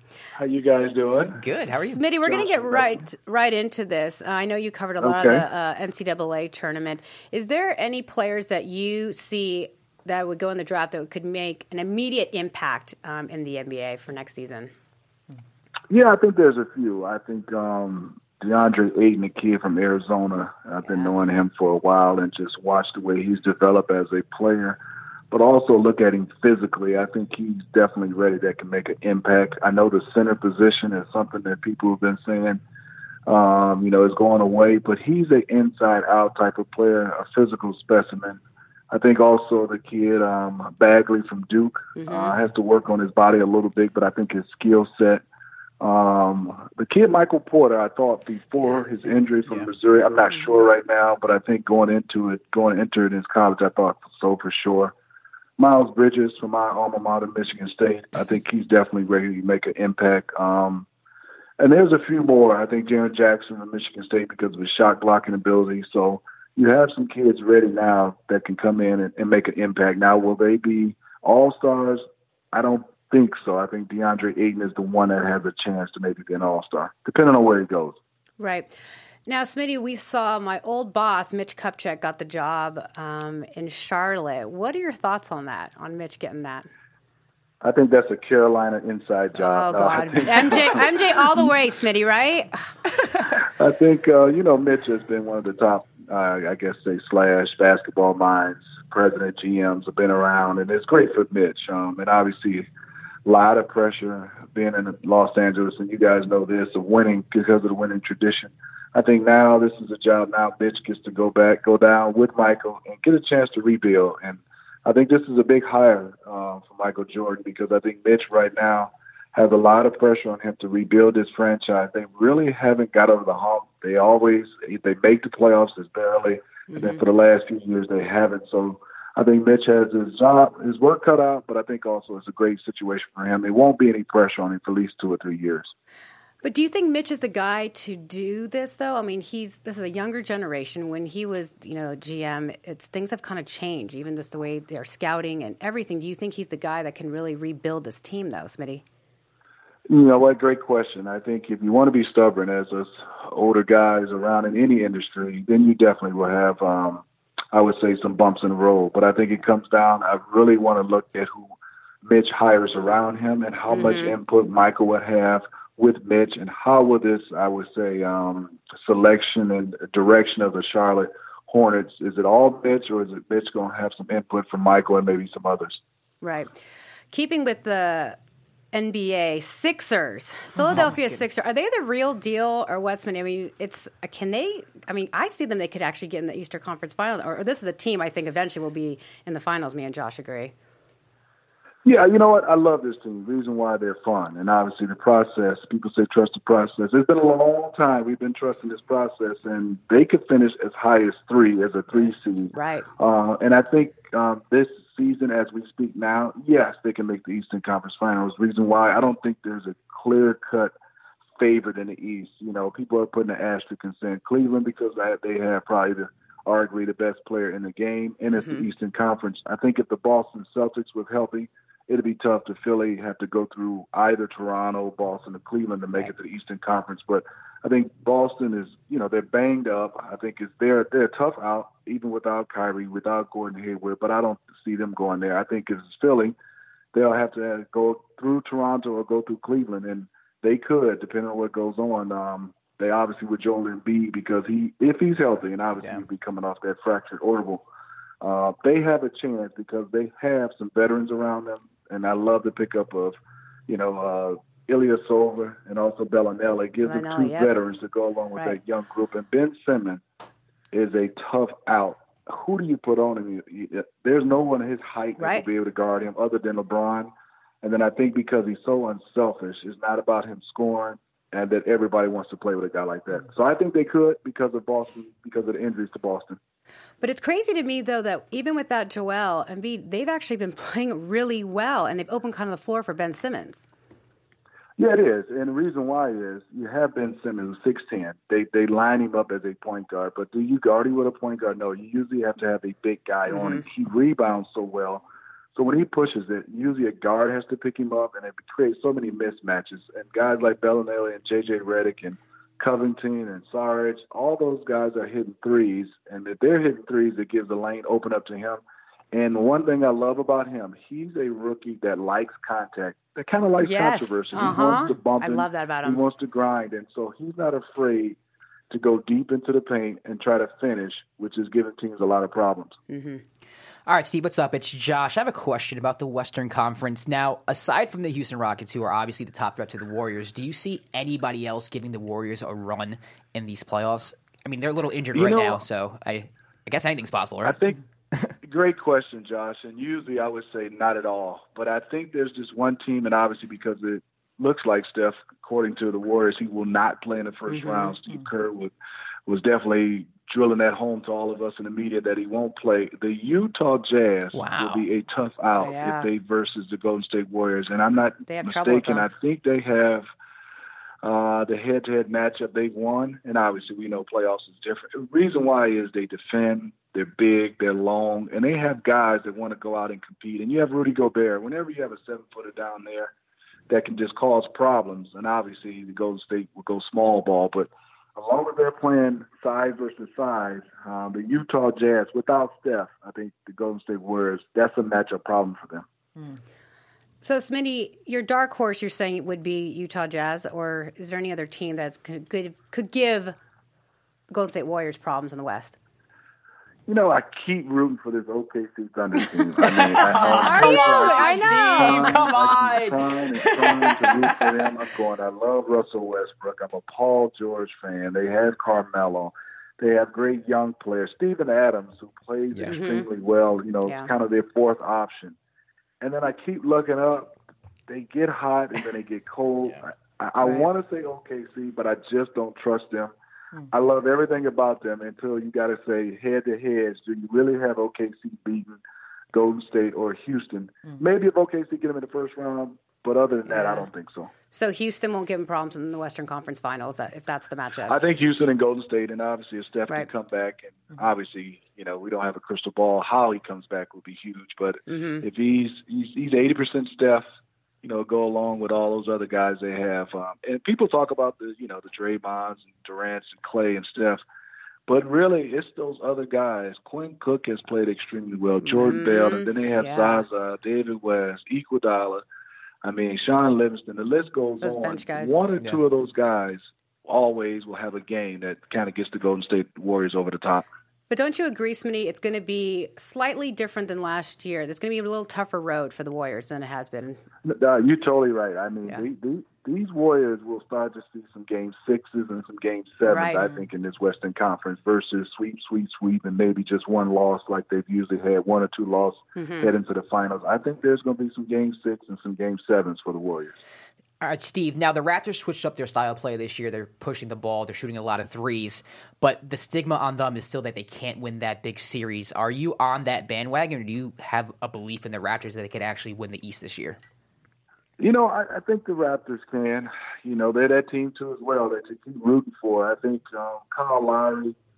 How you guys doing? Good. How are you? Smitty, we're going to get right right into this. Uh, I know you covered a lot Okay. of the uh, NCAA tournament. Is there any players that you see that would go in the draft that could make an immediate impact um, in the NBA for next season? Yeah, I think there's a few. I think um, DeAndre Ayton, a kid from Arizona, I've been knowing him for a while and just watched the way he's developed as a player, but also look at him physically. I think he's definitely ready that can make an impact. I know the center position is something that people have been saying, um, you know, is going away, but he's an inside out type of player, a physical specimen. I think also the kid um, Bagley from Duke uh, has to work on his body a little bit, but I think his skill set um, the kid Michael Porter, I thought before his injury from Missouri, I'm not sure right now, but I think going into it, going into it in college, I thought so for sure. Miles Bridges from my alma mater, Michigan State, I think he's definitely ready to make an impact. Um, and there's a few more. I think Jaron Jackson from Michigan State because of his shot blocking ability. So you have some kids ready now that can come in and, and make an impact. Now, will they be all stars? I don't think so. I think DeAndre Ayton is the one that has a chance to maybe be an all star, depending on where he goes. Right. Now, Smitty, we saw my old boss, Mitch Kupchak, got the job um, in Charlotte. What are your thoughts on that, on Mitch getting that? I think that's a Carolina inside Oh, job. Uh, No, God. MJ, MJ all the way, Smitty, right? I think uh, you know Mitch has been one of the top, uh, I guess, say slash basketball minds, president GMs have been around, and it's great for Mitch. Um, and obviously, a lot of pressure being in Los Angeles, and you guys know this of winning because of the winning tradition. I think now this is a job now Mitch gets to go back, go down with Michael, and get a chance to rebuild. And I think this is a big hire uh, for Michael Jordan because I think Mitch right now has a lot of pressure on him to rebuild this franchise. They really haven't got over the hump. They always they make the playoffs as barely, and then for the last few years they haven't. So I think Mitch has his job, his work cut out, but I think also it's a great situation for him. There won't be any pressure on him for at least two or three years. But do you think Mitch is the guy to do this though? I mean, he's this is a younger generation. When he was, you know, GM, it's things have kind of changed, even just the way they're scouting and everything. Do you think he's the guy that can really rebuild this team though, Smitty? You know what? Great question. I think if you want to be stubborn as us older guys around in any industry, then you definitely will have, um, I would say, some bumps in the road. But I think it comes down. I really want to look at who Mitch hires around him and how much input Michael would have with Mitch and how will this, I would say, um, selection and direction of the Charlotte Hornets? Is it all Mitch, or is it Mitch going to have some input from Michael and maybe some others? Right. Keeping with the NBA Oh, Sixers, Philadelphia Sixers, are they the real deal or what's? I mean, it's can they? I mean, I see them. They could actually get in the Eastern Conference Finals, or, or this is a team I think eventually will be in the finals. Me and Josh agree. Yeah, you know what? I love this team. Reason why they're fun, and obviously the process. People say trust the process. It's been a long time we've been trusting this process, and they could finish as high as three as a three seed. Right. Uh, and I think um, this season, as we speak now, yes, they can make the Eastern Conference Finals. Reason why I don't think there's a clear cut favorite in the East. You know, people are putting an asterisk and saying Cleveland because that- they have probably the arguably the best player in the game, and it's the Eastern Conference. I think if the Boston Celtics was healthy, it'd be tough to Philly have to go through either Toronto, Boston, or Cleveland to make it to the Eastern Conference. But I think Boston is, you know, they're banged up. I think it's they're they're a tough out even without Kyrie, without Gordon Hayward. But I don't see them going there. I think if it's Philly, they'll have to uh, go through Toronto or go through Cleveland, and they could, depending on what goes on. Um, they obviously with Joel Embiid because he, if he's healthy, and obviously he'll be coming off that fractured orbital. Uh, they have a chance because they have some veterans around them, and I love the pickup of, you know, uh, Ilya Silva and also Bellinelli. It gives Bellinelli, them two yeah. veterans to go along with Right. that young group. And Ben Simmons is a tough out. Who do you put on him? You- you- There's no one his height that Right. will be able to guard him other than LeBron. And then I think because he's so unselfish, it's not about him scoring, and that everybody wants to play with a guy like that. So I think they could because of Boston, because of the injuries to Boston. But it's crazy to me though that even without Joel Embiid, they've actually been playing really well, and they've opened kind of the floor for Ben Simmons. Yeah, it is. And the reason why is you have Ben Simmons, who's 6'10. They, they line him up as a point guard, but do you guard him with a point guard? No, you usually have to have a big guy on him. Mm-hmm. He rebounds so well. So when he pushes it, usually a guard has to pick him up, and it creates so many mismatches. And guys like Bellinelli and J.J. Redick and Covington and Sarge, all those guys are hitting threes. And if they're hitting threes, it gives the lane open up to him. And one thing I love about him, he's a rookie that likes contact, that kind of likes Yes. controversy. Uh-huh. He wants to bump. I and love that about him. He wants to grind, and so he's not afraid to go deep into the paint and try to finish, which is giving teams a lot of problems. All right, Steve, what's up? It's Josh. I have a question about the Western Conference. Now, aside from the Houston Rockets, who are obviously the top threat to the Warriors, do you see anybody else giving the Warriors a run in these playoffs? I mean, they're a little injured right know- now, so I, I guess anything's possible, I right? think great question, Josh. And usually I would say not at all, but I think there's just one team, and obviously because it looks like Steph, according to the Warriors, he will not play in the 1st round. Steve Kerr was was definitely drilling that home to all of us in the media that he won't play. The Utah Jazz Wow. will be a tough out Yeah. if they versus the Golden State Warriors, and I'm not They have trouble with mistaken. I them. think they have uh, the head-to-head matchup they've won, and obviously we know playoffs is different. The reason why is they defend, they're big, they're long, and they have guys that want to go out and compete. And you have Rudy Gobert. Whenever you have a seven-footer down there that can just cause problems, and obviously the Golden State will go small ball, but as long as they're playing size versus size, um, the Utah Jazz without Steph, I think the Golden State Warriors, that's a matchup problem for them. So, Smitty, your dark horse, you're saying it would be Utah Jazz, or is there any other team that could could, could give Golden State Warriors problems in the West? You know, I keep rooting for this OKC Thunder team. I mean, I, Are you? Oh, I know. Steve, come I keep on. trying and trying to root for them. I'm going. I love Russell Westbrook. I'm a Paul George fan. They had Carmelo. They have great young players. Stephen Adams, who plays Yeah. extremely well, you know, Yeah. kind of their fourth option. And then I keep looking up. They get hot and then they get cold. I, I Right. want to say OKC, but I just don't trust them. Hmm. I love everything about them until you got to say head to head. Do you really have OKC beaten Golden State or Houston? Maybe if OKC get them in the first round, but other than that, I don't think so. So Houston won't give him problems in the Western Conference Finals uh, if that's the matchup. I think Houston and Golden State, and obviously if Steph Right. can come back, and obviously you know we don't have a crystal ball. How he comes back will be huge, but Mm-hmm. if he's he's he's eighty percent Steph, you know, go along with all those other guys they have. Um, and people talk about the you know the Draymonds and Durant's and Clay and Steph, but really it's those other guys. Quinn Cook has played extremely well. Jordan Bell, and then they have Mm-hmm. yeah. Zaza, David West, Iguodala. I mean, Sean Livingston. The list goes Those on. bench guys. One or two of those guys always will have a game that kind of gets the Golden State Warriors over the top. But don't you agree, Smitty? It's going to be slightly different than last year. There's going to be a little tougher road for the Warriors than it has been. No, you're totally right. I mean, Yeah. the, the, these Warriors will start to see some game sixes and some game sevens, Right. I think, in this Western Conference versus sweep, sweep, sweep, and maybe just one loss like they've usually had, one or two loss Mm-hmm. head into the finals. I think there's going to be some game six and some game sevens for the Warriors. All right, Steve. Now the Raptors switched up their style of play this year. They're pushing the ball. They're shooting a lot of threes, but the stigma on them is still that they can't win that big series. Are you on that bandwagon, or do you have a belief in the Raptors that they could actually win the East this year? You know, I, I think the Raptors can. You know, they're that team too as well that you keep rooting for. I think um, Kyle Lowry